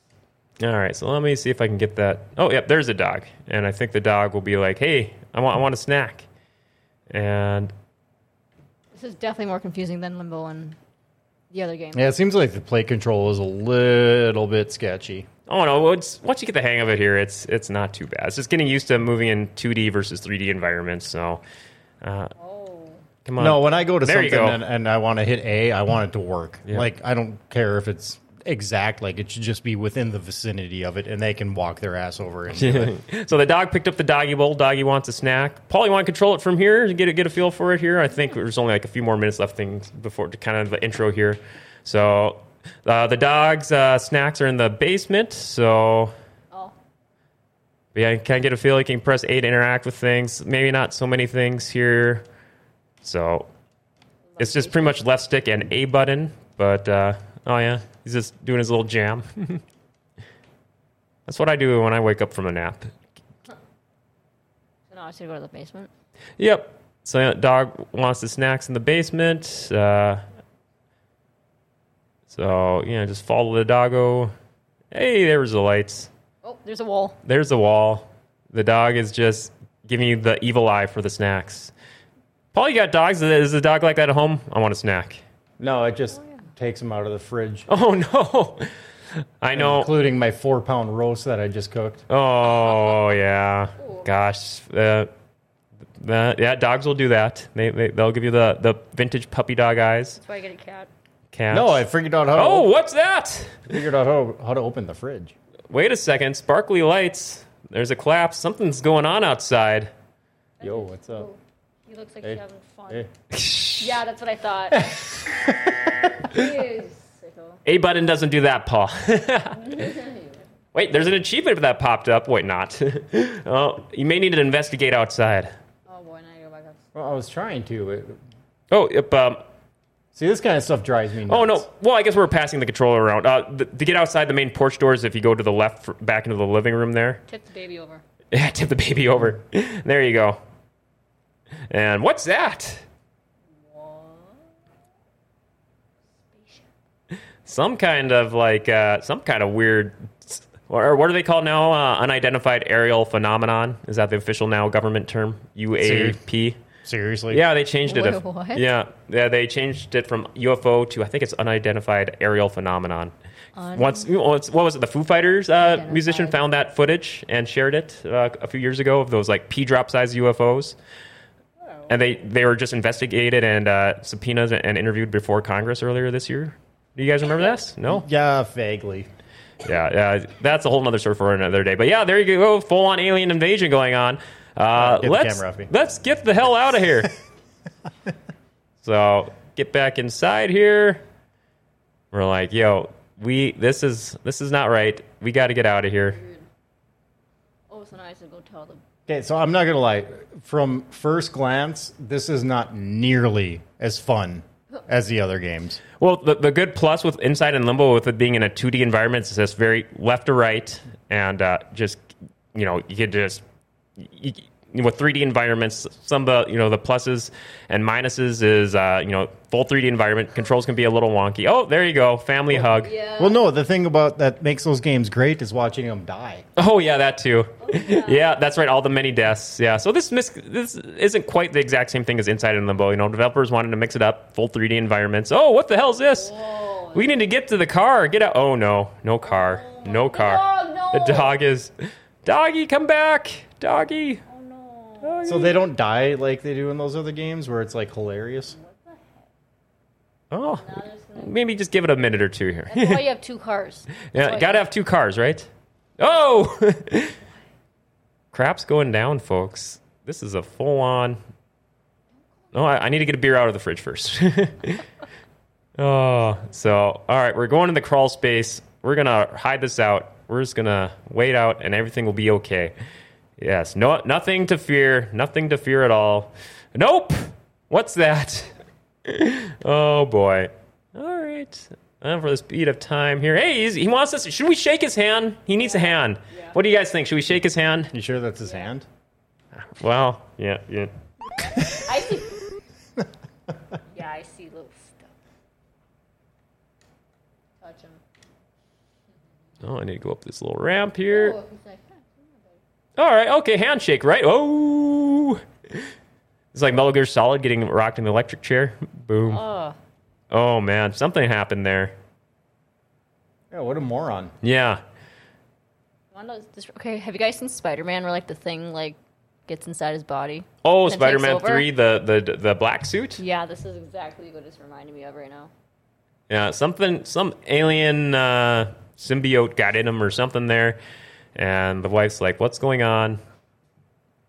All right, so let me see if I can get that. Oh, yep, there's a dog, and I think the dog will be like, "Hey, I want, I want a snack," and this. This is definitely more confusing than Limbo and the other game. Yeah, it seems like the play control is a little bit sketchy. oh no, once once you get the hang of it here, it's it's not too bad. It's just getting used to moving in 2D versus 3D environments. So, uh, Oh. come on, no, when I go to There something you go. And, and I want to hit A, I want it to work. Yeah. Like I don't care if it's exact. Like it should just be within the vicinity of it, and they can walk their ass over. And so the dog picked up the doggy bowl. Doggy wants a snack. Paul, you want to control it from here and get a, get a feel for it here? I think there's only like a few more minutes left things before to kind of the intro here. So uh, the dog's uh, snacks are in the basement. So Oh. But yeah, you kind of get a feel. You can press A to interact with things. Maybe not so many things here. So it's just pretty much left stick and A button. But uh, oh yeah, he's just doing his little jam. That's what I do when I wake up from a nap. So now I should go to the basement. Yep. Silent Dog wants the snacks in the basement. Uh, so, you know, just follow the doggo. Hey, there's the lights. Oh, there's a wall. There's the wall. The dog is just giving you the evil eye for the snacks. Paul, you got dogs? Is a dog like that at home? I want a snack. No, it just takes them out of the fridge, Oh, no. I know. including my four pound roast that I just cooked. Oh yeah, gosh, uh, that yeah, dogs will do that. They, they they'll give you the the vintage puppy dog eyes. That's why I get a cat. Cats. No, I figured out how. oh, to, what's that? op- figured out how how to open the fridge. Wait a second, sparkly lights. There's a collapse. Something's going on outside. Yo, what's up? He looks like Hey. he's having fun. Hey. Yeah, that's what I thought. He is sicko. A button doesn't do that, Paul. Wait, there's an achievement that popped up. Wait, not. oh, you may need to investigate outside. Oh boy, now you go back up. Well, I was trying to. It, Oh, yep. Um, see, this kind of stuff drives me. Nuts. Oh no! Well, I guess we're passing the controller around. Uh, th- to get outside the main porch doors, if you go to the left, f- back into the living room there. Tip the baby over. Yeah, tip the baby over. There you go. And what's that? Some kind of like uh, some kind of weird, or what are they called now? Uh, unidentified aerial phenomenon. Is that the official now government term? UAP. Seriously? Yeah, they changed it. Wait, what? Yeah, yeah, they changed it from UFO to I think it's unidentified aerial phenomenon. Un- Once, once, what was it? The Foo Fighters uh, musician Identified. found that footage and shared it uh, a few years ago of those like pea drop size UFOs, and they they were just investigated and uh, subpoenas and interviewed before Congress earlier this year. Do you guys remember this? No. Yeah, vaguely. Yeah, yeah, that's a whole nother story for another day. But yeah, there you go, full on alien invasion going on. Uh, the let's camera off me. let's get the hell out of here. so get back inside here. We're like, yo, we this is this is not right. We got to get out of here. Oh, so now I have to go tell them. Okay, so I'm not gonna lie. From first glance, this is not nearly as fun as the other games. Well, the, the good plus with Inside and Limbo, with it being in a 2D environment, is just very left to right, and uh, just you know you could just you, you- with 3D environments, some of the you know the pluses and minuses is uh, you know full 3D environment controls can be a little wonky. Oh, there you go, family hug. Yeah. Well, no, the thing about that makes those games great is watching them die. Oh yeah, that too. yeah. that's right. All the many deaths. Yeah. So this mis- this isn't quite the exact same thing as Inside and Limbo. You know, developers wanted to mix it up, full 3D environments. Oh, what the hell's this? Whoa. We need to get to the car. Get out. Oh no, no car, no car. Oh, no. The dog is, doggy, come back, doggy. Oh no. So they don't die like they do in those other games where it's like hilarious. Oh, Now there's no- maybe just give it a minute or two here. That's why you have two cars. Yeah, gotta have two cars, right? Oh, crap's going down, folks. This is a full on. No, I, I need to get a beer out of the fridge first. oh, so all right, we're going in the crawl space. We're gonna hide this out. We're just gonna wait out, and everything will be okay. Yes, no, nothing to fear. Nothing to fear at all. Nope. What's that? Oh boy. All right. And for the speed of time here. Hey, he's, he wants us. Should we shake his hand? He needs a hand. What do you guys think? Should we shake his hand? You sure that's his hand? Well, yeah, yeah. I see. yeah, I see little stuff. Touch him. Oh, I need to go up this little ramp here. Oh, he's like, huh. All right, okay, handshake, right? Oh, it's like Metal Gear Solid getting rocked in the electric chair. Boom. oh. Oh man, something happened there. Yeah, what a moron. Yeah. Wanda's dis- okay, have you guys seen Spider Man where like the thing like gets inside his body? Oh, And takes Spider-Man over? Three, the the the black suit. Yeah, this is exactly what it's reminding me of right now. Yeah, something, some alien uh, symbiote got in him or something there. And the wife's like, what's going on?